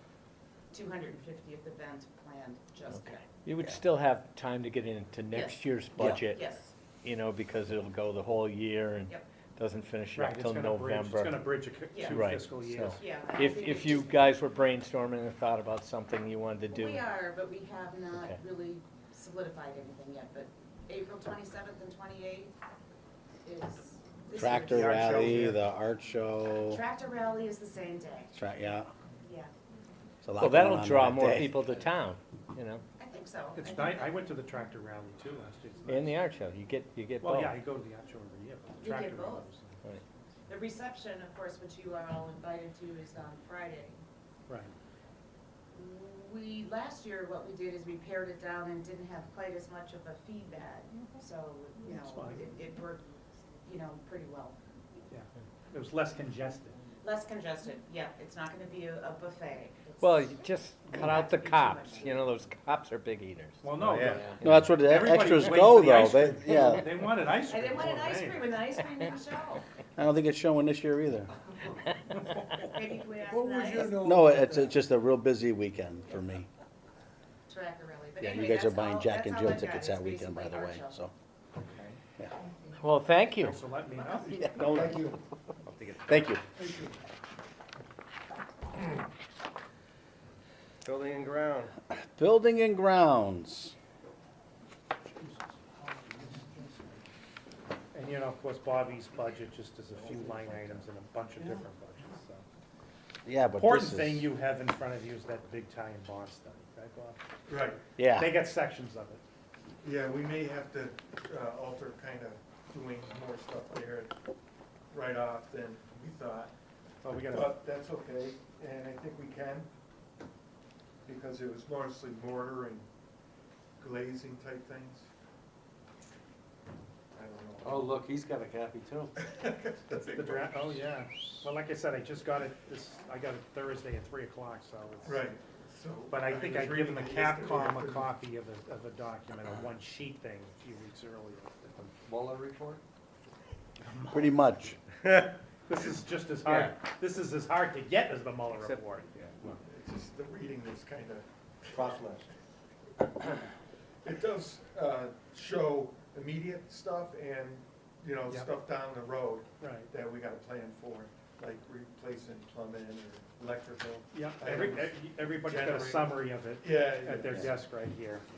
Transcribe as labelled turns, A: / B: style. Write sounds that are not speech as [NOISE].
A: two hundred and fiftieth event planned just yet.
B: You would still have time to get into next
A: Yes.
B: year's
C: Yeah.
B: budget,
A: Yes,
B: you know, because it'll go the whole year and
A: Yep.
B: doesn't finish
D: Right,
B: up
D: it's
B: till
D: gonna bridge,
B: November.
D: it's gonna bridge a c-
A: Yeah.
D: two
B: Right,
D: fiscal years.
B: so-
A: yeah. I
B: If,
A: think
B: if
A: it's
B: you
A: just-
B: guys were brainstorming and thought about something you wanted to do.
A: We are, but we have not
B: Okay.
A: really solidified anything yet, but April twenty-seventh and twenty-eighth is. this year's-
C: Tractor
D: The art show's
C: rally,
D: here.
C: the art show,
A: Tractor rally is the same day,
C: tra- yeah.
A: yeah,
C: it's a lot
B: Well,
C: going
B: that'll
C: on
B: draw
C: that
B: more
C: day.
B: people to town, you know,
A: I think so. I
D: It's
A: think
D: nice,
A: that-
D: I went to the tractor rally too last year. It's
B: in the
D: nice.
B: art show, you get, you get both.
D: Well, yeah, I go to the art show every year, but
A: You
D: the tractor
A: get
D: rally
A: both.
D: was nice.
B: Right.
A: The reception, of course, which you are all invited to, is on Friday.
D: Right,
A: We, last year, what we did is we pared it down and didn't have quite as much of a feedback, so, you
D: That's
A: know,
D: fine.
A: it, it worked, you know, pretty well.
D: yeah. It was less congested.
A: Less congested, yeah, it's not gonna be a a buffet. It's-
B: Well, you just
A: Yeah.
B: cut out the cops, you know, those cops are big eaters.
D: Well, no,
B: You
D: the-
C: No, that's where the
D: everybody
C: extras
D: was waiting for
C: go
D: the
C: though,
D: ice
C: they,
D: cream.
C: yeah,
D: [LAUGHS] They wanted ice
A: I
D: cream.
A: didn't want an
D: more than
A: ice cream,
D: anything.
A: and the ice cream didn't show.
C: I don't think it's showing this year either.
A: Maybe if we asked
E: What was
A: nice
E: your note?
C: No, it's, it's just a real busy weekend for me.
A: tracker rally, but
C: Yeah, you
A: anyway,
C: guys are
A: that's
C: buying
A: all-
C: Jack
A: that's
C: and
A: all
C: Jill
A: I've got.
C: tickets
A: It's
C: that weekend, by
A: basically
C: the
A: our
C: way,
A: show.
C: so.
B: Well, thank you.
D: Thanks for letting me
C: [LAUGHS]
D: know.
E: Thank you.
C: Thank you.
F: Building and ground.
C: Building and grounds.
D: And you know, of course, Bobby's budget just is a few line items and a bunch of different budgets, so.
C: Yeah, but this
D: Important
C: is.
D: thing you have in front of you is that big tie and bond study, right, Bob?
E: Right,
D: They
C: Yeah,
D: got sections of it.
E: yeah, we may have to uh, alter kind of doing more stuff there right off than we thought.
D: Oh, we gotta,
E: But that's okay, and I think we can, because it was mostly mortar and glazing type things. I don't know.
F: Oh, look, he's got a copy too.
E: [LAUGHS] That's
D: the draft, oh, yeah. Well, like I said, I just got it this, I got it Thursday at three o'clock, so it's.
E: Right, so.
D: But I think
E: was
D: I would
E: reading
D: given the
E: it yesterday.
D: Capcom a copy of a, of a document, a one-sheet thing a few weeks earlier.
F: Mueller report?
C: pretty much.
D: This is just as hard, this is as hard to get as the Mueller
F: Except-
D: report.
E: It's just the reading is kind of.
F: Crosswatch.
E: [COUGHS] It does uh, show immediate stuff and, you know,
D: Yep.
E: stuff down the road
D: Right,
E: that we gotta plan for, like replacing plumbing or electrical.
D: yeah, every,
E: Items.
D: everybody's got a
E: Generator.
D: summary of it
E: Yeah.
D: at their desk right here.